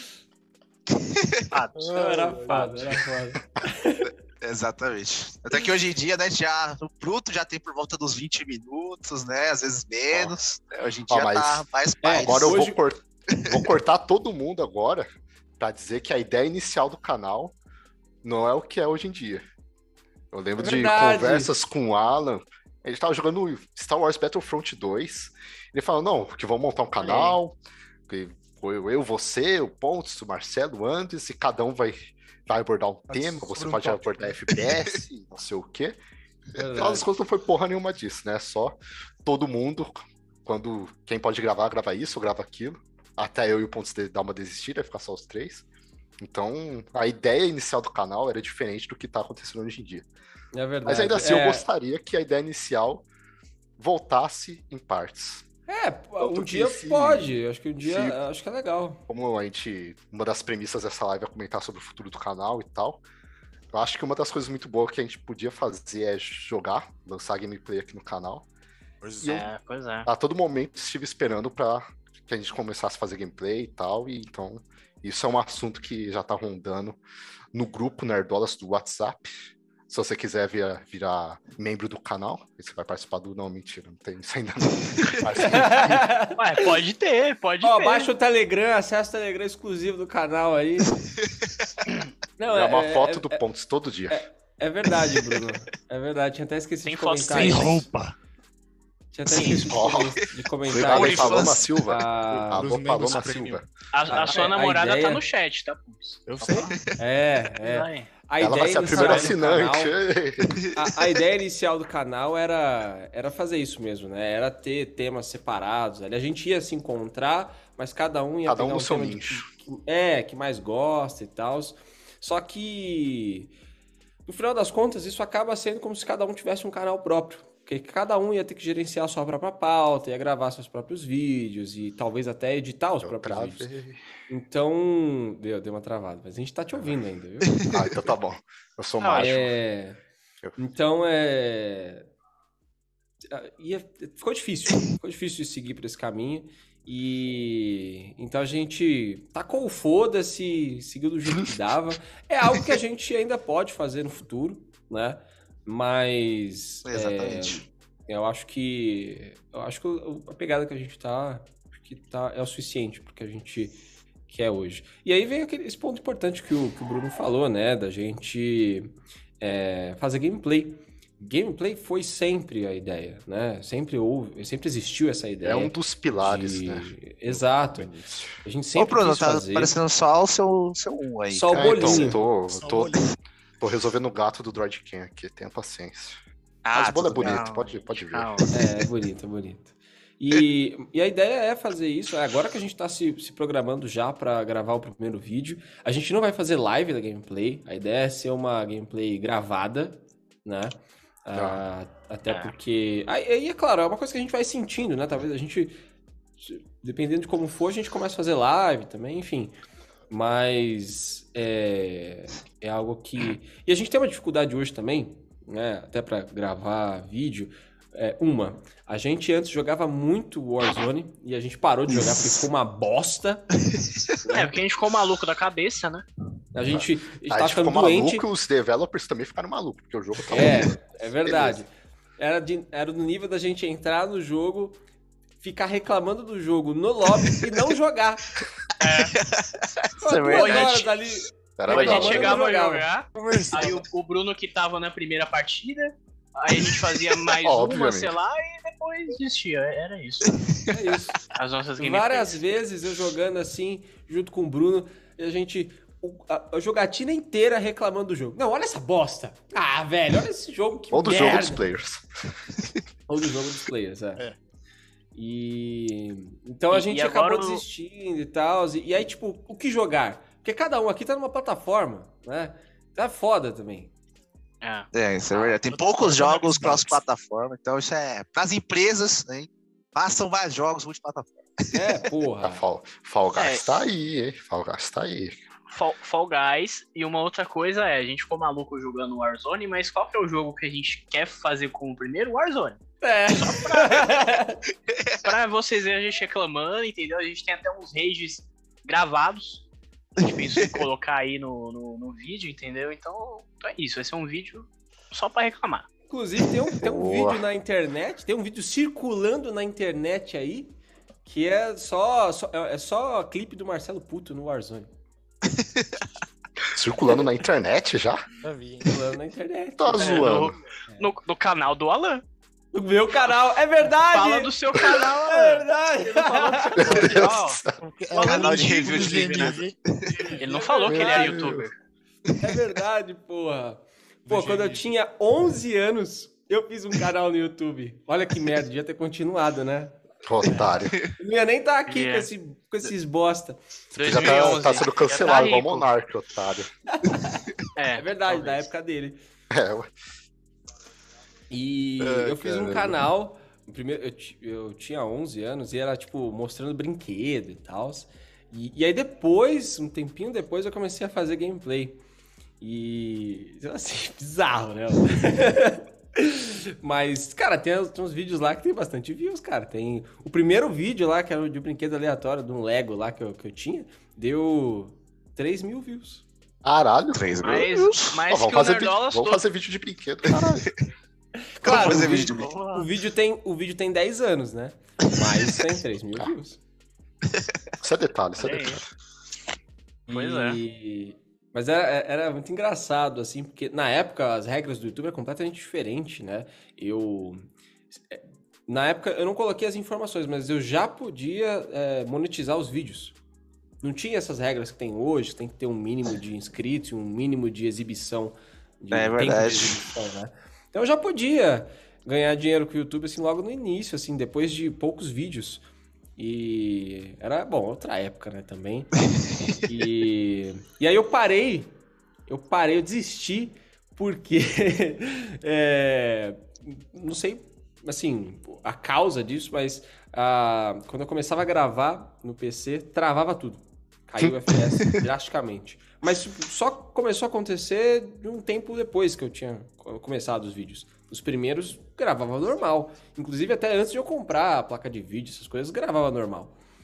Fatos. Não, era foda, era foda. Exatamente. Até que hoje em dia, né, já no bruto já tem por volta dos 20 minutos, né? Às vezes menos. né, Hoje em Ó, dia mas- tá mais É, paz. Agora eu Hoje- vou, cort- vou cortar todo mundo agora pra dizer que a ideia inicial do canal não é o que é hoje em dia. Eu lembro de É Verdade. conversas com o Alan. Ele tava jogando Star Wars Battlefront 2. Ele falou, não, que vamos montar um canal. Que eu, eu, você, o Pontes, o Marcelo, o Andes, e cada um vai, vai abordar um Mas tema. sobre Você um pode tópico. né? abordar FPS, não sei o quê. No final Verdade. das contas, não foi porra nenhuma disso, né? Só todo mundo, quando quem pode gravar, grava isso, grava aquilo. Até eu e o Pontos de- dar uma desistida, ficar só os três. Então, a ideia inicial do canal era diferente do que tá acontecendo hoje em dia. É verdade. Mas ainda assim, É, eu gostaria que a ideia inicial voltasse em partes. É, Tanto um que dia se- pode. Acho que um dia. se- Acho que é legal. Como a gente, uma das premissas dessa live é comentar sobre o futuro do canal e tal. Eu acho que uma das coisas muito boas que a gente podia fazer é jogar, lançar gameplay aqui no canal. Pois E eu- É, pois é. a todo momento estive esperando pra que a gente começasse a fazer gameplay e tal, e então isso é um assunto que já tá rondando no grupo Nerdolas do WhatsApp. Se você quiser vira- virar membro do canal, aí você vai participar do. Não, mentira, não tem isso ainda. Não. Participa- Ué, pode ter, pode Ó, ter. baixa o Telegram, acessa o Telegram exclusivo do canal aí. Não, é uma foto do Pontes todo dia. É verdade, Bruno. É verdade, tinha até esquecido Tem de foto comentar. Sem isso. roupa. Tinha até esquecido de Ó. comen- de comentar. Obrigado aí, isso. isso. Paloma Silva. é, Ah, Alô, Pros membros Paloma premium. Silva. A, a a- sua a namorada ideia- tá no chat, tá, Putz? Eu sei. Ah, é, é. Vai. A Ela vai ser a inicial primeira do canal- assinante. a, a ideia inicial do canal era, era fazer isso mesmo, né? Era ter temas separados. Ali a gente ia se encontrar, mas cada um ia Cada um pegar no seu tema de- nicho. que- é, que mais gosta e tal. Só que no final das contas, isso acaba sendo como se cada um tivesse um canal próprio. Porque cada um ia ter que gerenciar a sua própria pauta, ia gravar seus próprios vídeos e talvez até editar os Eu próprios vídeos. travei. Então, deu, deu uma travada, mas a gente tá te ouvindo ainda, viu? Ah, então tá bom. Eu sou Não, mágico. É... Eu- Então é. ah, ia- Ficou difícil. Ficou difícil de seguir por esse caminho. E então a gente tacou o foda-se, seguiu do jeito que dava. É algo que a gente ainda pode fazer no futuro, né? Mas é, Exatamente. eu acho que eu acho que o- a pegada que a gente tá que tá é o suficiente porque a gente quer hoje. E aí vem aquele, esse ponto importante que o, que o Bruno falou, né, da gente é, fazer gameplay. Gameplay foi sempre a ideia, né? Sempre houve, sempre existiu essa ideia. É um dos pilares, de- É né? Exato. Início. A gente Ô, sempre Bruno, quis tá fazer. parecendo só o seu, seu um aí. Só o Ah, bolinho. É Então, tô, Só tô, bolinho. tô resolvendo o gato do Droidcam aqui, tenha paciência. Ah, Mas o bolo é tudo bem. bonito, pode, pode ver. Calma. É, é bonito, é bonito. E, e a ideia é fazer isso. é Agora que a gente tá se, se programando já pra gravar o primeiro vídeo, a gente não vai fazer live da gameplay. A ideia é ser uma gameplay gravada, né? Ah, até É. porque. Aí, aí, é claro, é uma coisa que a gente vai sentindo, né? Talvez a gente. Dependendo de como for, a gente começa a fazer live também, enfim. Mas é, é algo que. E a gente tem uma dificuldade hoje também, né? Até pra gravar vídeo. É, uma, a gente antes jogava muito Warzone e a gente parou de jogar porque ficou uma bosta. É, porque a gente ficou maluco da cabeça, né? A gente Aí estava a gente Ah, ficou tá ficando doente. tipo, maluco e os developers também ficaram malucos, porque o jogo tá É, é verdade. Era, de- era no nível da gente entrar no jogo, ficar reclamando do jogo no lobby e não jogar. Pô, Isso é duas verdade. horas ali. Era Ou a legal, gente mas legal, né? chega- chegava a jogava. jogar, aí o, o Bruno que tava na primeira partida Aí a gente fazia mais uma, Obviamente. sei lá, e depois desistia. Era isso. É isso. As nossas gameplays. Várias vezes eu jogando assim, junto com o Bruno, e a gente. o- A, a jogatina inteira reclamando do jogo. Não, olha essa bosta. Ah, velho, olha esse jogo que Ou do merda. jogo dos players. Ou do jogo dos players, é. É. E. Então a E- gente e acabou agora o- desistindo e tal. E, e aí, tipo, o que jogar? Porque cada um aqui tá numa plataforma, né? Tá foda também. É. É, isso é Ah, verdade. Tem eu- poucos eu- jogos eu- cross-plataforma, então isso é. Nas empresas, né, hein? Façam mais jogos multiplataforma. É, Ah, porra. Fall, Fall Guys É. tá aí, hein? Fall Guys tá aí. Fall, Fall Guys. E uma outra coisa é, a gente ficou maluco jogando Warzone, mas qual que é o jogo que a gente quer fazer como primeiro? Warzone. É. Pra vocês verem a gente reclamando, entendeu? A gente tem até uns rages gravados. A gente pensou em colocar aí no, no, no vídeo, entendeu? Então, então é isso. Vai ser um vídeo só pra reclamar. Inclusive, tem um, tem um Boa. vídeo na internet, tem um vídeo circulando na internet aí, que é só, só- é é só clipe do Marcelo Puto no Warzone. Circulando na internet já? Já vi, hein? Circulando na internet. Tá É, zoando. No, no, no canal do Alan. No meu canal. É verdade! Fala do seu canal, É Alan. verdade! Ele não falou do seu Meu Deus. canal. Porque Falando de antigo review dos de né? livro, games, É hein? Ele não falou que ele era Caralho. youtuber. É verdade, porra. Pô, Do quando eu GG. tinha 11 anos, eu fiz um canal no YouTube. Olha que merda, devia ter continuado, né? Otário. Eu não ia nem estar aqui Yeah. com, esse, com esses bosta. Já 2011. tá, tá Já sendo cancelado igual rico. Monark, otário. É verdade, da época dele. É, ué. E É, eu fiz um caramba. canal, o primeiro, eu, ti- eu tinha 11 anos e era, tipo, mostrando brinquedo e tal. E, e aí depois, um tempinho depois, eu comecei a fazer gameplay. E, assim, bizarro, né? Mas, cara, tem, uns- tem uns vídeos lá que tem bastante views, cara. Tem o primeiro vídeo lá, que era o de um brinquedo aleatório, de um Lego lá que eu, que eu tinha, deu 3 mil views. Caralho. Três Mas, Ó, mas que vamos o fazer, vi- Nerdolas vamos todo. fazer vídeo de brinquedo, caralho. claro, fazer o vídeo de Vamos brinquedo. lá. O vídeo tem, o vídeo tem 10 anos, né? Mas tem 3 mil views. Isso é detalhe, isso é Olha aí. detalhe. é, Pois é. né? E- Mas era, é, era muito engraçado, assim, porque na época as regras do YouTube eram completamente diferentes, né? Eu. é, Na época eu não coloquei as informações, mas eu já podia é, monetizar os vídeos. Não tinha essas regras que tem hoje, que tem que ter um mínimo de inscritos, e um mínimo de exibição. De É tempo verdade. De exibição, né? Então eu já podia ganhar dinheiro com o YouTube assim logo no início, assim, depois de poucos vídeos. E era, bom, outra época, né, também. E, e aí eu parei, eu parei, eu desisti, porque, é, não sei, assim, a causa disso, mas ah, quando eu começava a gravar no PC, travava tudo. Caiu o FPS drasticamente. Mas só começou a acontecer de um tempo depois que eu tinha co- começado os vídeos. Os primeiros gravava normal. Inclusive, até antes de eu comprar a placa de vídeo, essas coisas, gravava normal.